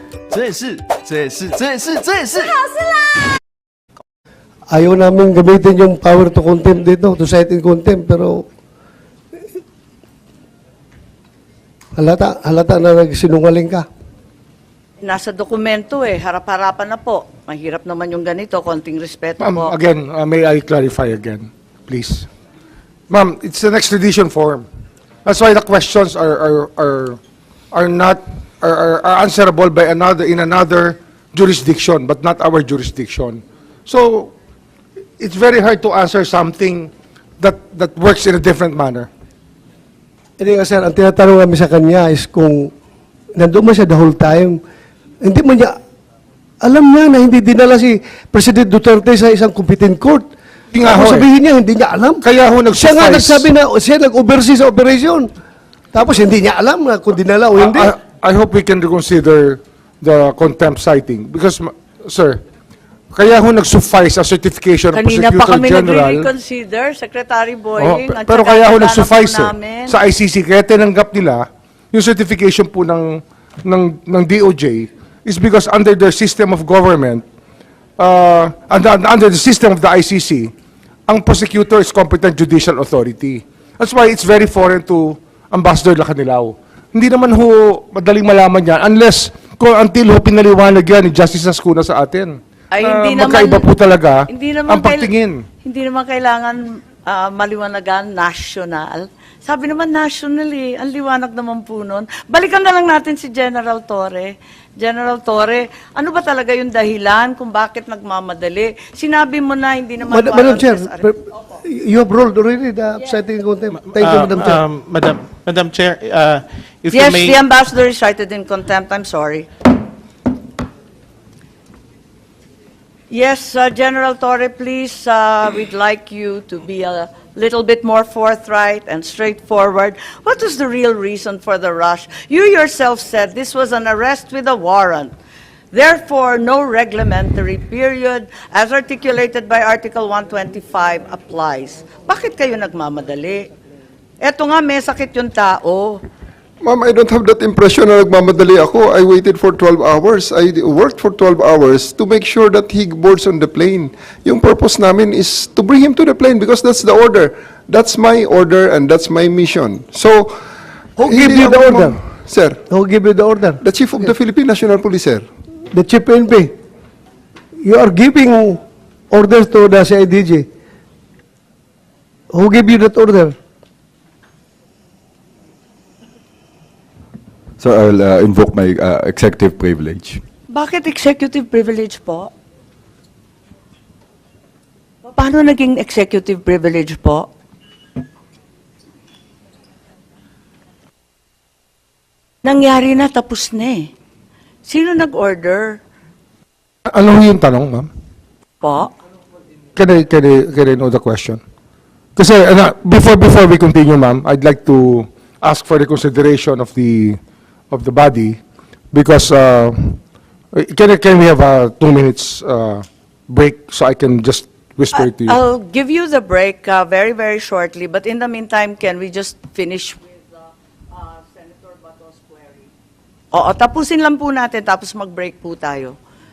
这也是，这也是，这也是，这也是。Ayaw namin gamitin yung power to contempt dito, to cite in contempt, pero halata, halata na nagsinungaling ka. Nasa dokumento eh, harap-harapan na po. Mahirap naman yung ganito, konting respeto Ma'am, po. again, uh, may I clarify again, please? Ma'am, it's an extradition form. That's why the questions are, are, are, are not, are, are- are answerable by another, in another jurisdiction, but not our jurisdiction. So, it's very hard to answer something that, that works in a different manner. Hindi nga sir, ang tinatanong namin sa kanya is kung nandun man siya the whole time, hindi mo niya, alam niya na hindi dinala si President Duterte sa isang competent court. Hindi nga ho eh. sabihin niya, hindi niya alam. Kaya ho Siya nga nag-suffice. nagsabi na siya nag-oversee sa operation. Tapos hindi niya alam na kung dinala o hindi. I, I hope we can reconsider the contempt citing because, sir, kaya ho nag-suffice a certification of Kanina pa Prosecutor kami General. nagre-reconsider, Secretary Oh, Boying. at pero kaya ho nag-suffice eh. namin. Sa ICC, kaya tinanggap nila yung certification po ng, ng, ng DOJ is because under their system of government, uh, under, under the system of the ICC, ang prosecutor is competent judicial authority. That's why it's very foreign to Ambassador Lacanilao. Hindi naman ho madaling malaman yan unless kung until ho pinaliwanag yan ni Justice Ascuna sa atin. Ay, na hindi naman- magkaiba po talaga hindi naman ang pagtingin. hindi naman kailangan ah, maliwanagan national. Sabi naman nationally, ang liwanag naman po nun. Balikan na lang natin si General Torre. General Torre, ano ba talaga yung dahilan kung bakit nagmamadali? Sinabi mo na hindi naman Madam, Madam Chair, you have ruled already the citing contempt. Thank you, Uh, Madam Chair. um, Madam, Madam Chair, uh, if Yes, you may... the ambassador is cited in contempt. I'm sorry. Yes, uh, General Torre, please, uh, we'd like you to be a little bit more forthright and straightforward. What was the real reason for the rush? You yourself said this was an arrest with a warrant. Therefore, no reglementary period as articulated by Article 125 applies. Bakit kayo nagmamadali? Eto nga, may sakit yung tao. Ma'am, I don't have that impression na nagmamadali ako. I waited for 12 hours. I worked for 12 hours to make sure that he boards on the plane. Yung purpose namin is to bring him to the plane because that's the order. That's my order and that's my mission. So, Who gave you the order? Sir, Who give you the order? the Chief of the Philippine National Police, sir. The Chief PNP. You are giving orders to the CIDG. Who gave you that order? So I'll uh, invoke my uh, executive privilege. Bakit executive privilege po? Paano naging executive privilege po? Nangyari na, tapos na eh. Sino nag-order Ano yung tanong, ma'am? po? Can I, can I, can I know the question? Kasi, ano, before, before we continue, ma'am, I'd like to ask for the consideration of the, of the body, because, uh, can, can we have a two minutes, uh, break, so I can just whisper to you? I'll give you the break uh, very, very shortly, but in the meantime, can we just finish with uh, uh, Senator Bato's query? Oo, tapusin lang po natin, tapos mag-break po tayo.